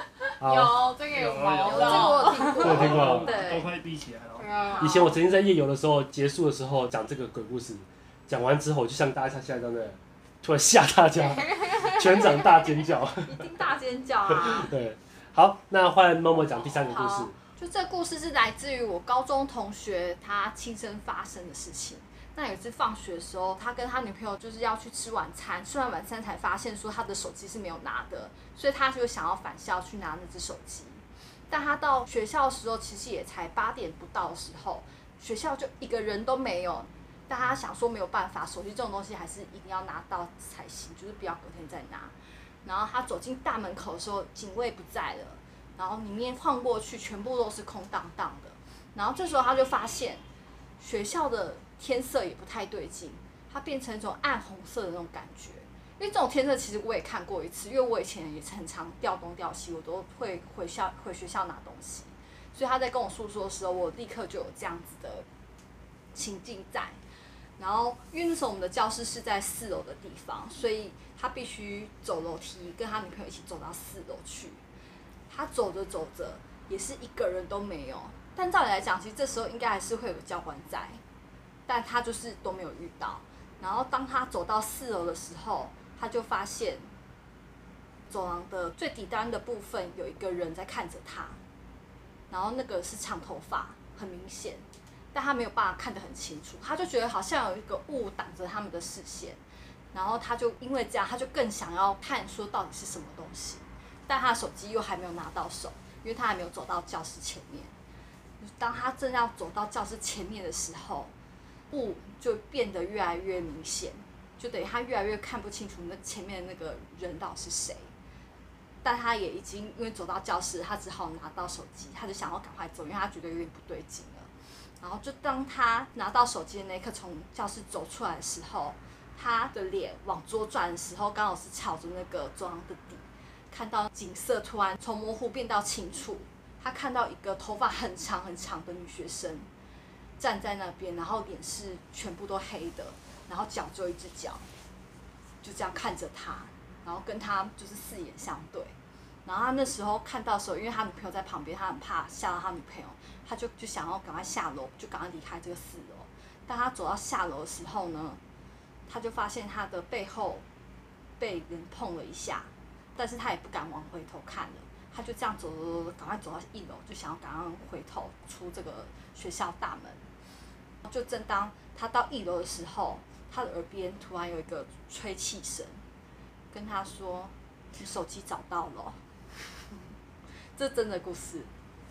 好，有这个有有毛这的个哦。我有听过，我有听过都对，快立起来了。嗯以前我曾经在夜游的时候，结束的时候讲这个鬼故事，讲完之后我就像大家像现在这样的，突然吓大家，全场大尖叫。 一定大尖叫啊！对，好，那换默默讲第三个故事好。就这故事是来自于我高中同学他亲身发生的事情。那有一次放学的时候，他跟他女朋友就是要去吃晚餐，吃完晚餐才发现说他的手机是没有拿的，所以他就想要返校去拿那只手机。但他到学校的时候，其实也才八点不到的时候，学校就一个人都没有。但他想说没有办法，手机这种东西还是一定要拿到才行，就是不要隔天再拿。然后他走进大门口的时候，警卫不在了。然后里面晃过去，全部都是空荡荡的。然后这时候他就发现学校的天色也不太对劲，它变成一种暗红色的那种感觉。因为这种天色其实我也看过一次，因为我以前也是很常调东调西，我都会回校回学校拿东西，所以他在跟我诉说的时候，我立刻就有这样子的情境在。然后因为那时候我们的教室是在四楼的地方，所以他必须走楼梯，跟他女朋友一起走到四楼去。他走着走着也是一个人都没有。但照理来讲，其实这时候应该还是会有教官在，但他就是都没有遇到。然后当他走到四楼的时候，他就发现走廊的最底端的部分有一个人在看着他，然后那个是长头发，很明显，但他没有办法看得很清楚，他就觉得好像有一个雾挡着他们的视线。然后他就因为这样，他就更想要看说到底是什么东西。但他的手机又还没有拿到手，因为他还没有走到教室前面。当他正要走到教室前面的时候，雾就变得越来越明显，就等于他越来越看不清楚那前面的那个人到底是谁。但他也已经因为走到教室，他只好拿到手机，他就想要赶快走，因为他觉得有点不对劲了。然后就当他拿到手机的那一刻，从教室走出来的时候，他的脸往左转的时候，刚好是朝着那个走廊的底看到景色突然从模糊变到清楚，他看到一个头发很长很长的女学生站在那边，然后脸是全部都黑的，然后脚就一只脚，就这样看着他，然后跟他就是四眼相对。然后他那时候看到的时候，因为他女朋友在旁边，他很怕吓到他女朋友，他就就想要赶快下楼，就赶快离开这个四楼。当他走到下楼的时候呢，他就发现他的背后被人碰了一下，但是他也不敢往回头看了，他就这样走走走走，赶快走到一楼，就想要赶快回头出这个学校大门。就正当他到一楼的时候，他的耳边突然有一个吹气声，跟他说：“你手机找到了哦。 这真的故事，